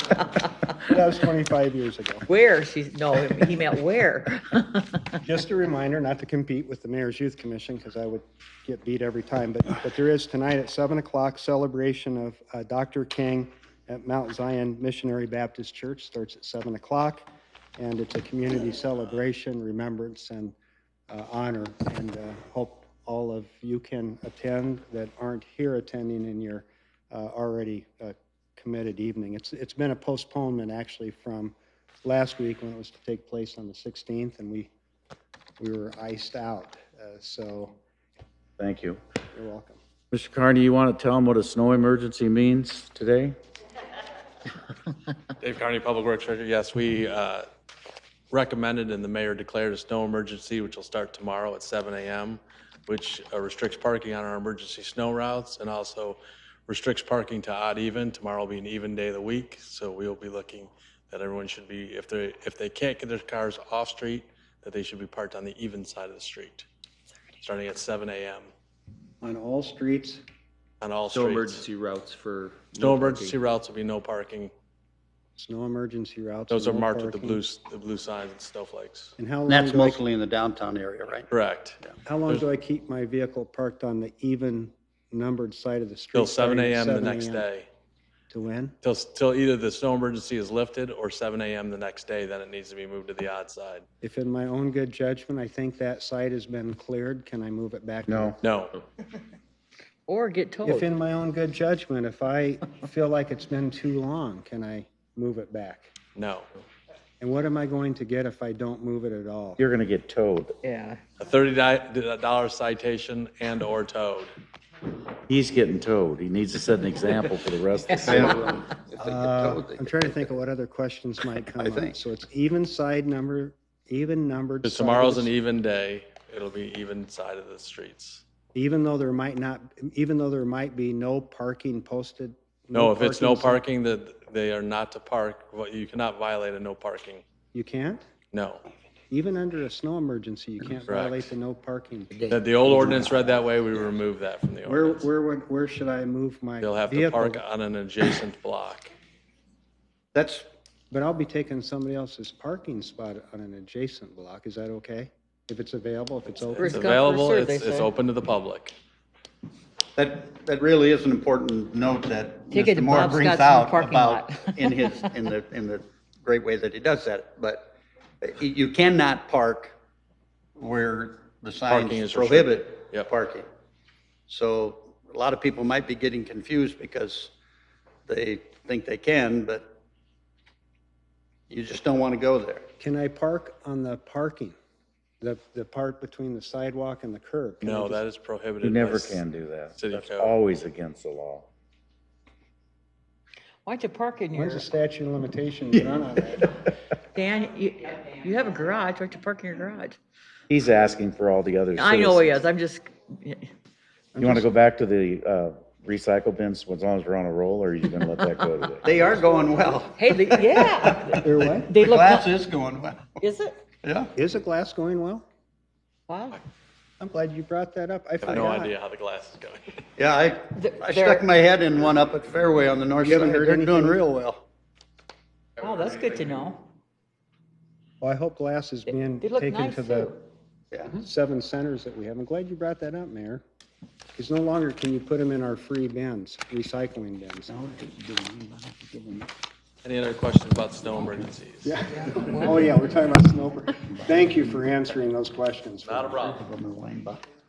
That was 25 years ago. Where, she's, no, he meant where. Just a reminder not to compete with the Mayor's Youth Commission because I would get beat every time. But, but there is tonight at 7 o'clock celebration of uh, Dr. King at Mount Zion Missionary Baptist Church. Starts at 7 o'clock. And it's a community celebration, remembrance, and uh, honor. And uh, hope all of you can attend that aren't here attending in your uh, already uh, committed evening. It's, it's been a postponement actually from last week when it was to take place on the 16th and we, we were iced out. Uh, So Thank you. you're welcome. Mr. Carney, you want to tell them what a snow emergency means today? Dave Carney, Public Works Director. Yes, we uh, recommended and the mayor declared a snow emergency, which will start tomorrow at 7 AM, which uh, restricts parking on our emergency snow routes and also restricts parking to odd even. Tomorrow will be an even day of the week, so we will be looking that everyone should be, if they, if they can't get their cars off-street, that they should be parked on the even side of the street, starting at 7 AM On all streets, on all No streets. emergency routes for. No emergency routes will be no parking. snow emergency routes. Those are no marked with the parking. blue, s- the blue signs and snowflakes. And how long That's do I, mostly in the downtown area, right? Correct. how long do I keep my vehicle parked on the even numbered side of the street? Till seven starting at AM the 7 next a.m. day. To when? Till, till either the snow emergency is lifted or seven AM the next day, then it needs to be moved to the odd side. If in my own good judgment, I think that site has been cleared, can I move it back? to No. No, Or get If towed. in my own good judgment, if I feel like it's been too long, can I move it back? no. And what am I going to get if I don't move it at all? You're going to get towed. Yeah. A thirty dollar citation and or towed. He's getting towed. He needs to set an example for the rest of the city. um, Uh, I'm trying to think of what other questions might come I up. think. So it's even side number, even numbered. Because tomorrow's an e- sides, even day, it'll be even side of the streets. Even though there might not, even though there might be no parking posted. No, if it's no sign- parking, that they are not to park, well, you cannot violate a no parking. You can't? No. Even under a snow emergency, you can't Correct. violate the no parking. The, the old ordinance read that way, we remove that from the Where, ordinance. where, would- where should I move my They'll have to vehicle? park on an adjacent block. That's, But I'll be taking somebody else's parking spot on an adjacent block. Is that okay? If it's available, if it's open? It's First come, first available, served, they it's, it's say. open to the public. that, that really is an important note that Ticket Mr. to Moore Bob's got brings some out parking about lot. in his, in the, in the great way that he does that. But you- you cannot park where the Parking signs is restricted. prohibit Yep. parking. So a lot of people might be getting confused because they think they can, but you just don't want to go there. Can I park on the parking? The, the part between the sidewalk and the curb? Can I No, just- that is prohibited. You by never s- can do that. city That's code. always against the law. Why'd you park in your, When's the statute of limitations run on that? Dan, you, you have a garage, why'd you park in your garage? He's asking for all the other I know he citizens. is, I'm just, You want to go back to the uh, recycle bins as long as we're on a roll, or are you going to let that go today? They are going well. hey, the- yeah. There what? They The look, glass is going well. is it? Yeah. Is the glass going well? Wow. I'm glad you brought that up. I I have no forgot. idea how the glass is going. Yeah, I, Th- I there- stuck my head in one up at Fairway on the north You side. haven't heard They're doing anything? real well. Wow, that's good to know. Well, I hope glass is being They look taken nice to the too. Yeah. seven centers that we have. I'm glad you brought that up, Mayor. Because no longer can you put them in our free bins, recycling bins. Oh, Any other questions about snow emergencies? Yeah. Oh, yeah, we're talking about snow. Thank you for answering those questions. Not a problem.